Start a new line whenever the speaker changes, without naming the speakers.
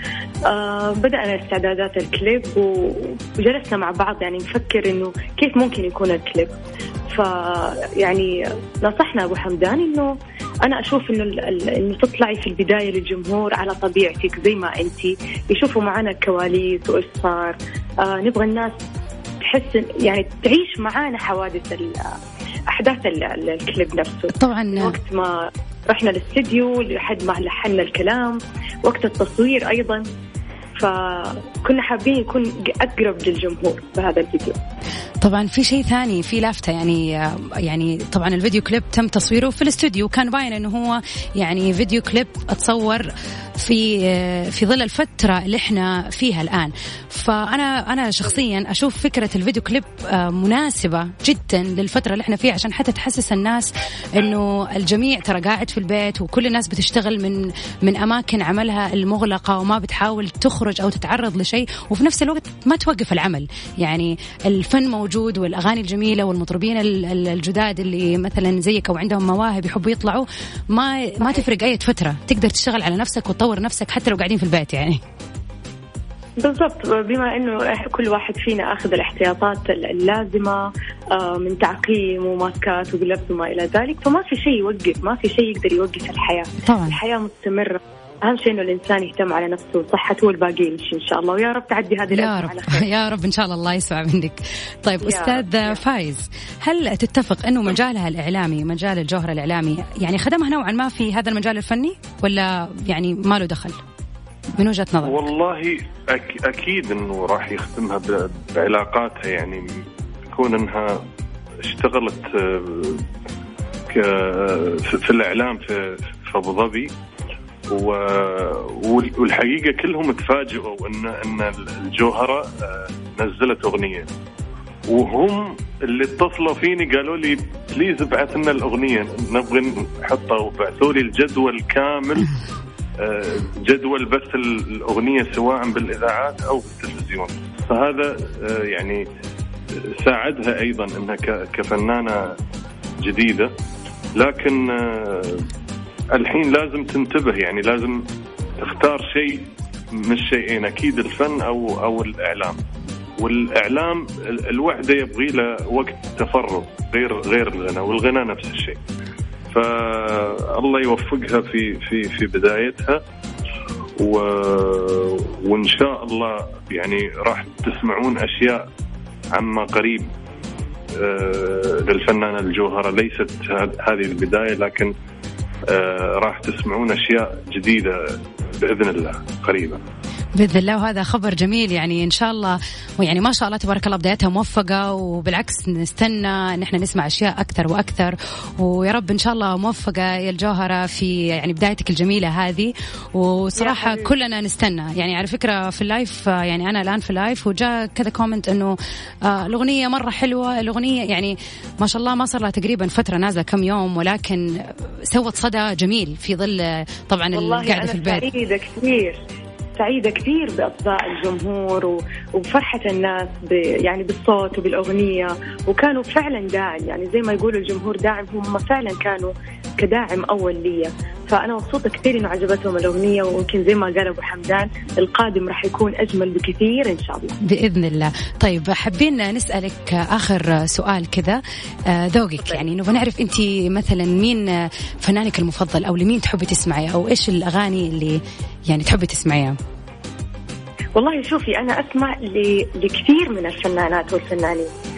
آه، بدأنا استعدادات الكليب وجلسنا مع بعض يعني نفكر إنه كيف ممكن يكون الكليب. فيعني نصحنا أبو حمدان إنه أنا أشوف إنه إنه تطلعي في البداية للجمهور على طبيعتك زي ما أنت. يشوفوا معنا الكواليس وإيش صار. آه، نبغى الناس تحس يعني تعيش معانا حوادث أحداث ال- ال- الكليب نفسه.
طبعا.
وقت ما رحنا الاستديو لحد ما لحنا الكلام وقت التصوير أيضا. فكنا حابين يكون أقرب للجمهور بهذا الفيديو.
طبعا في شيء ثاني في لافته يعني يعني طبعا الفيديو كليب تم تصويره في الاستوديو. كان باين إنه هو يعني فيديو كليب أتصور في في ظل الفترة اللي إحنا فيها الآن. فأنا أنا شخصيا أشوف فكرة الفيديو كليب آه، مناسبة جدا للفترة اللي إحنا فيها عشان حتى تحسس الناس إنه الجميع ترى قاعد في البيت وكل الناس بتشتغل من من أماكن عملها المغلقة وما بتحاول تخرج أو تتعرض لشيء وفي نفس الوقت ما توقف العمل. يعني الفن موجود والأغاني الجميلة والمطربين ال- ال- الجداد اللي مثلا زيك أو عندهم مواهب يحبوا يطلعوا ما ما تفرق أي فترة. تقدر تشتغل على نفسك وتطور نفسك حتى لو قاعدين في البيت يعني.
بالضبط. بما إنه كل واحد فينا أخذ الاحتياطات ال- اللازمة آه، من تعقيم وماسكات وجلبس وما إلى ذلك فما في شيء يوقف ما في شيء يقدر يوقف الحياة.
طبعا.
الحياة مستمرة. أهم شيء إنه الإنسان يهتم على نفسه وصحته والباقي يمشي إن شاء الله. ويا رب تعدي هذه
يا رب.
على خير.
يا رب إن شاء الله الله يسمع منك. طيب أستاذ
رب.
فايز هل تتفق إنه مجالها الإعلامي مجال الجوهره الإعلامي يعني خدمها نوعا ما في هذا المجال الفني ولا يعني ما له دخل؟ من وجهة نظرك.
والله أك أكيد إنه راح يخدمها بعلاقاتها. يعني كون إنها اشتغلت آه، في الإعلام في في أبو ظبي. والحقيقة كلهم تفاجئوا إن إن الجوهرة آه، نزلت أغنية. وهم اللي اتصلوا فيني قالوا لي بليز ابعث لنا الأغنية نبغى نحطها وبعثوا لي الجدول كامل. آه، جدول بث الأغنية سواء بالإذاعات أو بالتلفزيون. فهذا آه، يعني ساعدها أيضا إنها كفنانة جديدة. لكن الحين لازم تنتبه يعني لازم تختار شيء من الشيئين أكيد الفن أو أو الإعلام. والإعلام الوحدة يبغي له وقت تفرغ غير غير الغنى والغنى نفس الشيء. فالله يوفقها في في في بدايتها و... وإن شاء الله يعني راح تسمعون أشياء عما قريب آه، للفنانة الجوهرة. ليست هذه البداية لكن راح تسمعون أشياء جديدة بإذن الله قريبا.
بإذن الله وهذا خبر جميل. يعني إن شاء الله ويعني ما شاء الله تبارك الله بدايتها موفقة وبالعكس نستنى ان إحنا نسمع أشياء أكثر وأكثر. ويا رب إن شاء الله موفقة يا الجوهرة في يعني بدايتك الجميلة هذه. وصراحة كلنا نستنى. يعني على فكرة في اللايف يعني أنا الآن في اللايف وجاء كذا كومنت إنه آه الأغنية مرة حلوة. الأغنية يعني ما شاء الله ما صار لها تقريبا فترة نازلة كم يوم ولكن سوت صدى جميل في ظل طبعا القعدة في البيت.
سعيدة كثير. سعيدة كثير بإصداء الجمهور وبفرحة الناس يعني بالصوت وبالأغنية وكانوا فعلا داعم. يعني زي ما يقولوا الجمهور داعم هم فعلا كانوا كداعم أول لي فأنا مبسوطة كثير إنه عجبتهم الأغنية ويمكن زي ما قال أبو حمدان القادم راح يكون أجمل بكثير إن شاء الله.
بإذن الله. طيب حابين نسألك آخر سؤال كذا. آه، ذوقك يعني نبغى نعرف أنت مثلا مين فنانك المفضل أو لمين تحبي تسمعي أو إيش الأغاني اللي يعني تحبي تسمعيها؟
والله شوفي أنا أسمع لكثير من الفنانات والفنانين